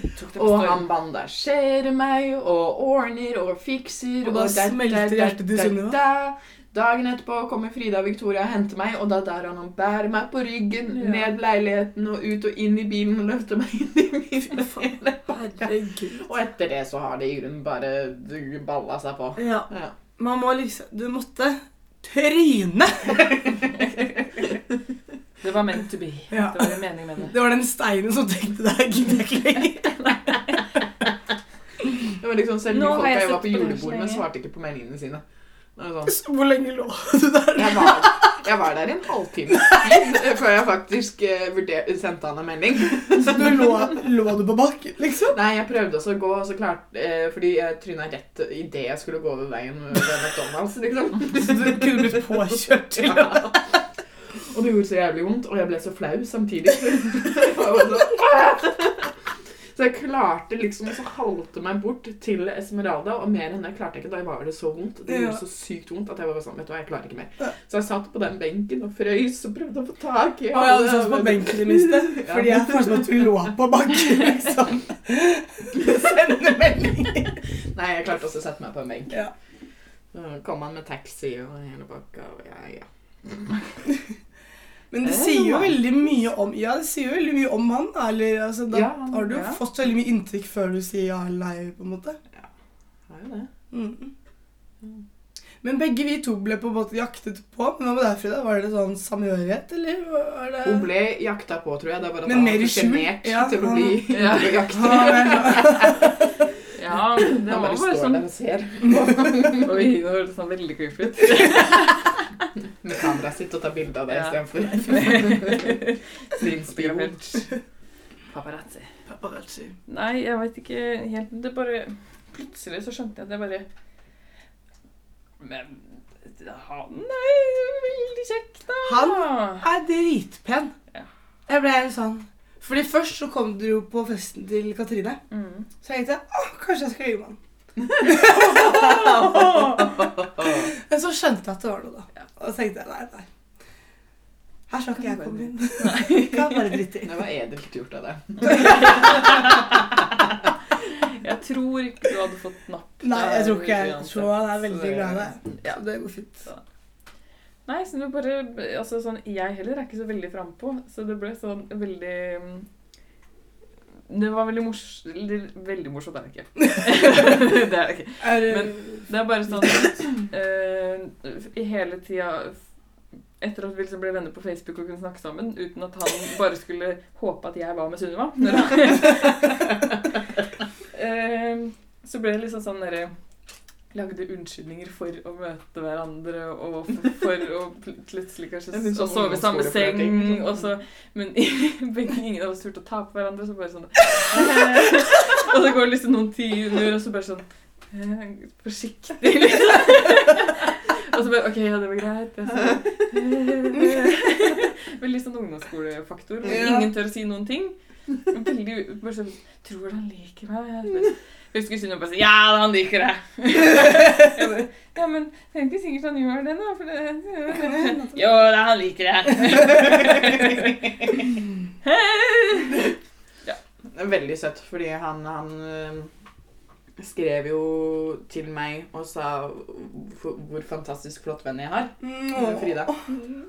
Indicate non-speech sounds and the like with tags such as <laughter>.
Og han bandasjerer meg og ordner og fikser. Og da der, smelter der, hjertet til der, Sunniva. der. Dagen etterpå kommer Frida og Victoria og henter meg, og da der han og bærer meg på ryggen, Ja. ned leiligheten og ut og inn i bilen og løfter meg inn i bilen. Herregud. <laughs> Og etter det så har det i grunnen bare balla seg på. Ja, Ja. man må liksom Du måtte tryne! Det var meant to be. Ja. Det var en mening med det. Det var den steinen som tenkte deg gidder jeg ikke lenger. Det var liksom selv de Nå har folka jeg jeg sett på var på det her så julebord med, lenge. svarte ikke på meldingene sine. Det var sånn. Hvor lenge lå du der? Jeg var, jeg var der i en halvtime <laughs> tid før jeg faktisk eh, vurder- sendte han en melding. Så du lå, lå du på bakken, liksom? Nei, jeg prøvde også å gå, og så klart, eh, fordi jeg tryna rett idet jeg skulle gå over veien ved McDonald's. liksom. Så du kunne blitt påkjørt til Ja. Og det gjorde så jævlig vondt, og jeg ble så flau samtidig. <laughs> Jeg var bare sånn, «Åh!» Så jeg klarte liksom å halte meg bort til Esmeralda, og mer enn det klarte jeg ikke. Da var det så vondt. Det Ja. gjorde så sykt vondt at jeg var bare sånn, vet du hva, jeg klarer ikke mer. Så jeg satt på den benken og frøys og prøvde å få tak i Å ja, du satt på benken din i sted. <laughs> Ja. Fordi jeg følte at du lå på bakken, liksom. Sende melding. Nei, jeg klarte også å sette meg på en benk. Ja. Så kom han med taxi og hele bakka, og jeg, ja. Men det sier jo veldig mye om Ja, det sier jo veldig mye om han. Eller, altså, da Ja, han- har du jo ja. fått veldig mye inntrykk før du sier ja eller nei, på en måte. Det er jo det. Mm. Men begge vi to ble på en måte jaktet på. Men hva med deg, Frida? Var det sånn samhørighet, eller var det Hun ble jakta på, tror jeg. Det var at Men han mer i var skjul. sjenert Ja, til å han- bli Ja. <laughs> jakta. <laughs> Ja, det var Han bare bare står sånn der og ser. <laughs> Oi, nå høres det sånn veldig creepy <laughs> ut. med kameraet sitt og ta bilde av det Ja. istedenfor. <laughs> Sin spion. Paparazzi. Paparazzi. Nei, jeg veit ikke helt Det bare Plutselig så skjønte jeg at jeg bare Men han er jo veldig kjekk, da. Han er dritpen. Ja. Jeg ble helt sånn Fordi først så kom dere jo på festen til Katrine. Mm. <laughs> Så jeg tenkte Åh, kanskje jeg skal lyve med han. Men så skjønte jeg at det var noe, da. Og så tenkte jeg nei, nei. Her skal ikke <laughs> jeg komme inn. Kan bare drite i. Det var edelt gjort av deg. Jeg tror ikke du hadde fått napp. Nei, jeg tror ikke jeg Uansett. tror han er veldig Så- glad i deg. Ja, det går fint. Nei, så det bare, altså sånn, jeg heller er ikke så veldig frampå, så det ble sånn veldig mm, Det var veldig morsomt Veldig morsomt er det ikke. <laughs> det er det ikke. Er, Det er bare sånn eh, I hele tida etter at vi liksom ble venner på Facebook og kunne snakke sammen, uten at han bare skulle håpe at jeg var med Sunniva. når han- Eh, så ble det liksom sånn derre Lagde unnskyldninger for å møte hverandre og for, for å pl plutselig kanskje Det er litt å sånn sove i samme ungdomsskoleflørting. seng. Og så, men <laughs> begge ingen av oss turte å ta på hverandre, så bare sånn <laughs> eh, Og så går det liksom noen timer, og så bare sånn Eh, Forsiktig, liksom. <laughs> og så bare OK, ja, det var greit. Jeg sa, <laughs> Veldig sånn ungdomsskolefaktor. hvor Ja. Ingen tør å si noen ting. Veldig u- bare sånn Tror du han liker meg? Jeg husker Sunniva bare sånn Ja, han liker deg! <laughs> Jeg bare, ja, men det er ikke sikkert han gjør det, da. For det <laughs> Jo, da, han liker deg. <laughs> Veldig søtt, fordi han, han eh, skrev jo til meg og sa hvor hvor fantastisk flott venn jeg har. med Frida. Og